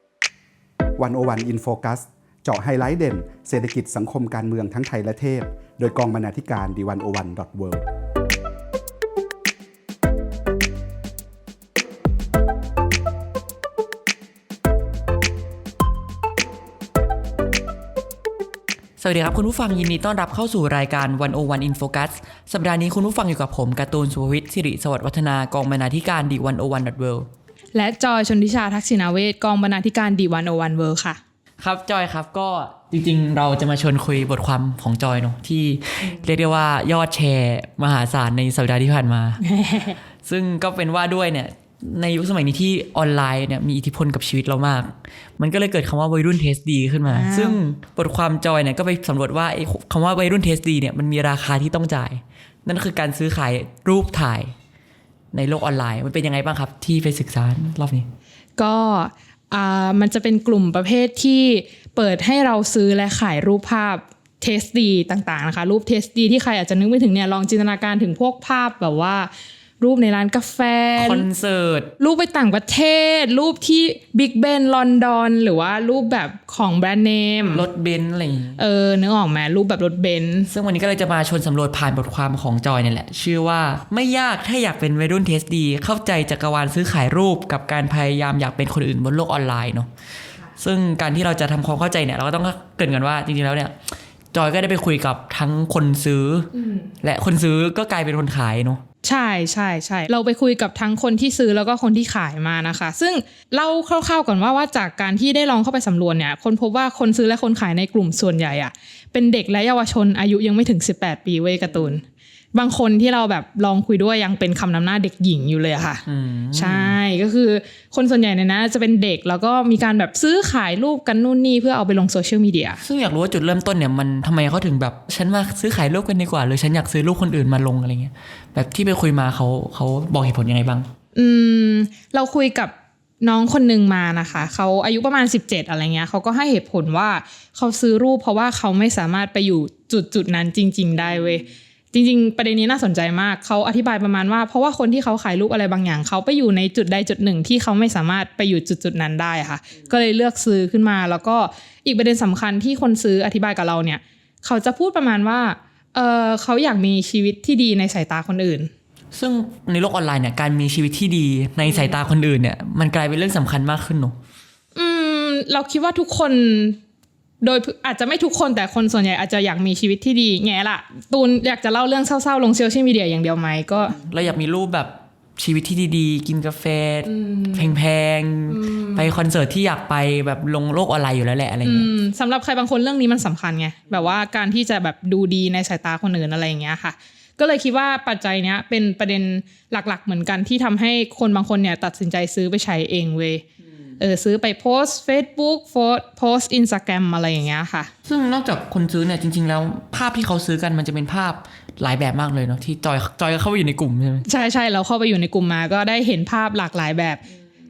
วันโอวันอินโฟคัสเจาะไฮไลท์เด่น เศรษฐกิจสังคมการเมืองทั้งไทยและเทศ โดยกองบรรณาธิการดีวันโอวันดอทเวิ วัสดีครับคุณผู้ฟังยินดีต้อนรับเข้าสู่รายการ 101 in Focus สัปดาห์นี้คุณผู้ฟังอยู่กับผมการ์ตูนสุภวิทย์สิริสวัสดิ์วัฒนากองบรรณาธิการดี101 world และจอยชนทิชาทักษิณาเวศกองบรรณาธิการดีวันโอวันเวิร์ค่ะ ครับจอยครับก็จริงๆ เราจะมาชวนคุยบทความของจอยเนาะที่เรียกได้ว่ายอดแชร์มหาศาลในสัปดาห์ที่ผ่านมา ซึ่งก็เป็นว่าด้วยเนี่ย ในยุคสมัยนี้ที่ออนไลน์เนี่ยมีอิทธิพลกับชีวิตเรามาก มันก็เลยเกิดคำว่าวัยรุ่นเทสดีขึ้นมาอ้าวซึ่งบทความจอยเนี่ยก็ไปสำรวจว่าไอ้คำว่าวัยรุ่นเทสดีเนี่ยมันมีราคาที่ต้องจ่าย นั่นคือการซื้อขายรูปถ่ายในโลกออนไลน์ มันเป็นยังไงบ้างครับที่ไปศึกษารอบนี้ ก็อ่ามันจะเป็นกลุ่มประเภทที่เปิดให้เราซื้อและขายรูปภาพเทสดีต่างๆนะคะ รูปเทสดีที่ใครอาจจะนึกไม่ถึงเนี่ยลองจินตนาการถึงพวกภาพแบบว่า รูปในร้านกาแฟคอนเสิร์ตรูปไปต่างประเทศ รูปที่บิ๊กเบนลอนดอน หรือว่ารูปแบบของแบรนด์เนมรถเบนซ์อะไรอย่างงี้เออนึกออกไหมรูปแบบรถเบนซ์ซึ่งวันนี้ก็เลยจะมาชวนสำรวจผ่านบทความของจอยเนี่ยแหละ ชื่อว่าไม่ยากถ้าอยากเป็นวัยรุ่นเทสดี เข้าใจจักรวาลซื้อขายรูปกับการพยายามอยากเป็นคนอื่นบนโลกออนไลน์เนาะซึ่งการที่เราจะทำความเข้าใจเนี่ยเราก็ต้องเกรินกันว่าจริงๆแล้วเนี่ยจอยก็ได้ไปคุยกับทั้งคนซื้ออและคนซื้อก็กลายเป็นคนขายเนาะ ใช่ใช่ใช่เราไปคุยกับทั้งคนที่ซื้อแล้วก็คนที่ขายมานะคะ ซึ่งเล่าคร่าวๆก่อนว่าว่าจากการที่ได้ลองเข้าไปสำรวจเนี่ย คนพบว่าคนซื้อและคนขายในกลุ่มส่วนใหญ่อะเป็นเด็กและเยาวชนอายุยังไม่ถึง 18 ปีเว้ยการ์ตูน บางคนที่เราแบบลองคุยด้วยยังเป็นคำนำหน้าเด็กหญิงอยู่เลยอะค่ะอืมใช่ก็คือคนส่วนใหญ่เนี่ยนะ จะเป็นเด็กแล้วก็มีการแบบซื้อขายรูปกันนู่นนี่เพื่อเอาไปลงโซเชียลมีเดียซึ่งอยากรู้ว่าจุดเริ่มต้นเนี่ยมันทำไมเขาถึงแบบฉันมาซื้อขายรูปกันดีกว่าหรือฉันอยากซื้อรูปคนอื่นมาลงอะไรเงี้ยแบบที่ไปคุยมาเขาเขาบอกเหตุผลยังไงบ้าง อืม เราคุยกับน้องคนหนึ่งมานะคะ เขาอายุประมาณ 17 อะไรเงี้ยเขาก็ให้เหตุผลว่าเขาซื้อรูปเพราะว่าเขาไม่สามารถไปอยู่จุดจุดๆนั้นจริง ๆ ได้เว้ย จริง ๆ ประเด็นนี้น่าสนใจมากเขาอธิบายประมาณว่า เพราะว่าคนที่เขาขายรูปอะไรบางอย่างเขาไปอยู่ในจุดใดจุดหนึ่ง ที่เขาไม่สามารถไปอยู่จุดจุดๆนั้นได้ค่ะ ก็เลยเลือกซื้อขึ้นมา แล้วก็อีกประเด็นสำคัญที่คนซื้ออธิบายกับเราเนี่ยเขาจะพูดประมาณว่าเออเขาอยากมีชีวิตที่ดีในสายตาคนอื่น ซึ่งในโลกออนไลน์เนี่ยการมีชีวิตที่ดีในสายตาคนอื่นเนี่ยมันกลายเป็นเรื่องสำคัญมากขึ้นเนอะอืม เราคิดว่าทุกคน โดยอาจจะไม่ทุกคนแต่คนส่วนใหญ่อาจจะอยากมีชีวิตที่ดีแง่ละตูนอยากจะเล่าเรื่องเศร้าๆลงโซเชียลมีเดียอย่างเดียวไหมก็เราอยากมีรูปแบบชีวิตที่ดีๆ กินกาแฟแพงๆ ไปคอนเสิร์ตที่อยากไปแบบลงโลกออนไลน์อยู่แล้วแหละอะไรอืเงี้ยมสำหรับใครบางคนเรื่องนี้มันสำคัญไงแบบว่าการที่จะแบบดูดีในสายตาคนอื่นอะไรอย่างเงี้ยค่ะ ก็เลยคิดว่าปัจจัยเนี้ยเป็นประเด็นหลักๆ เหมือนกันที่ทำให้คนบางคนเนี่ยตัดสินใจซื้อไปใช้เองเว้ย เออซื้อไปโพสต์ Facebook โพสต์โพสต์อินสตาแกรมอะไรอย่างเงี้ยค่ะ ซึ่งนอกจากคนซื้อเนี่ยจริง ๆ แล้วภาพที่เขาซื้อกันมันจะเป็นภาพหลายแบบมากเลยเนาะที่จอยจอยก็เข้าไปอยู่ในกลุ่มใช่ไหมใช่ใช่เราเข้าไปอยู่ในกลุ่มมา ก็ได้เห็นภาพหลากหลายแบบ